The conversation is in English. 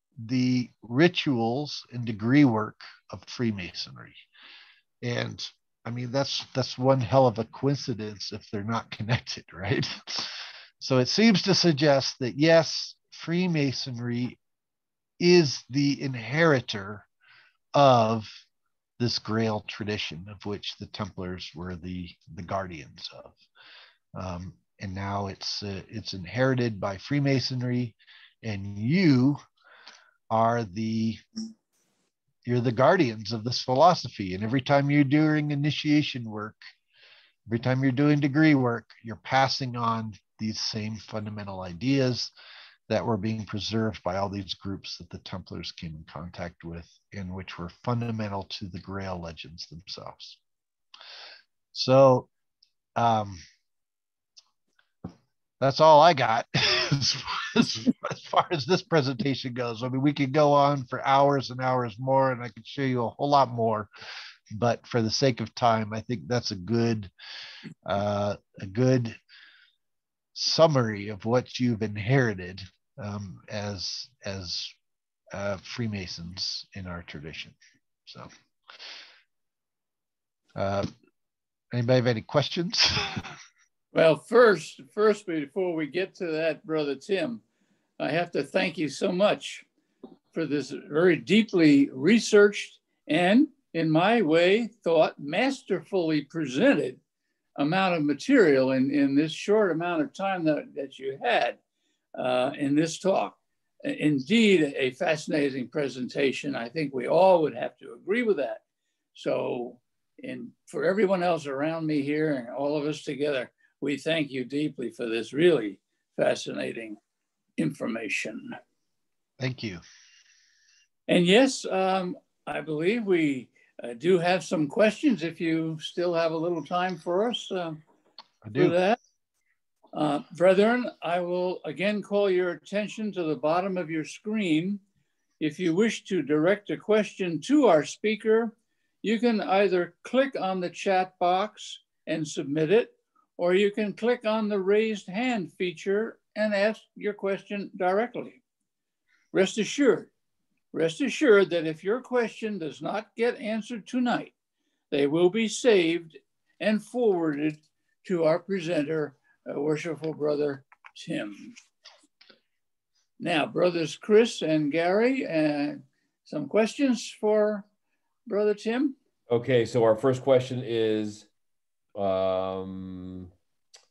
the rituals and degree work of Freemasonry. And I mean that's that's one hell of a coincidence if they're not connected, right? So it seems to suggest that yes, Freemasonry is the inheritor of this Grail tradition of which the Templars were the the guardians of, um, and now it's uh, it's inherited by Freemasonry, and you are the you're the guardians of this philosophy. And every time you're doing initiation work, every time you're doing degree work, you're passing on these same fundamental ideas that were being preserved by all these groups that the Templars came in contact with and which were fundamental to the Grail legends themselves. So um, that's all I got as, as, as, far as this presentation goes. I mean, we could go on for hours and hours more, and I could show you a whole lot more. But for the sake of time, I think that's a good, uh, a good summary of what you've inherited um, as as uh, Freemasons in our tradition. So, uh, anybody have any questions? well, first, first before we get to that, brother Tim, I have to thank you so much for this very deeply researched and, in my way, thought masterfully presented amount of material in, in this short amount of time that, that you had uh, in this talk. Indeed, a fascinating presentation. I think we all would have to agree with that. So, and for everyone else around me here and all of us together, we thank you deeply for this really fascinating information. Thank you. And yes, um, I believe we I do have some questions if you still have a little time for us. Uh, I do. that. Uh, brethren, I will again call your attention to the bottom of your screen. If you wish to direct a question to our speaker, you can either click on the chat box and submit it, or you can click on the raised hand feature and ask your question directly. Rest assured, Rest assured that if your question does not get answered tonight, they will be saved and forwarded to our presenter, uh, worshipful brother Tim. Now, brothers Chris and Gary, uh, some questions for Brother Tim? Okay, so our first question is um,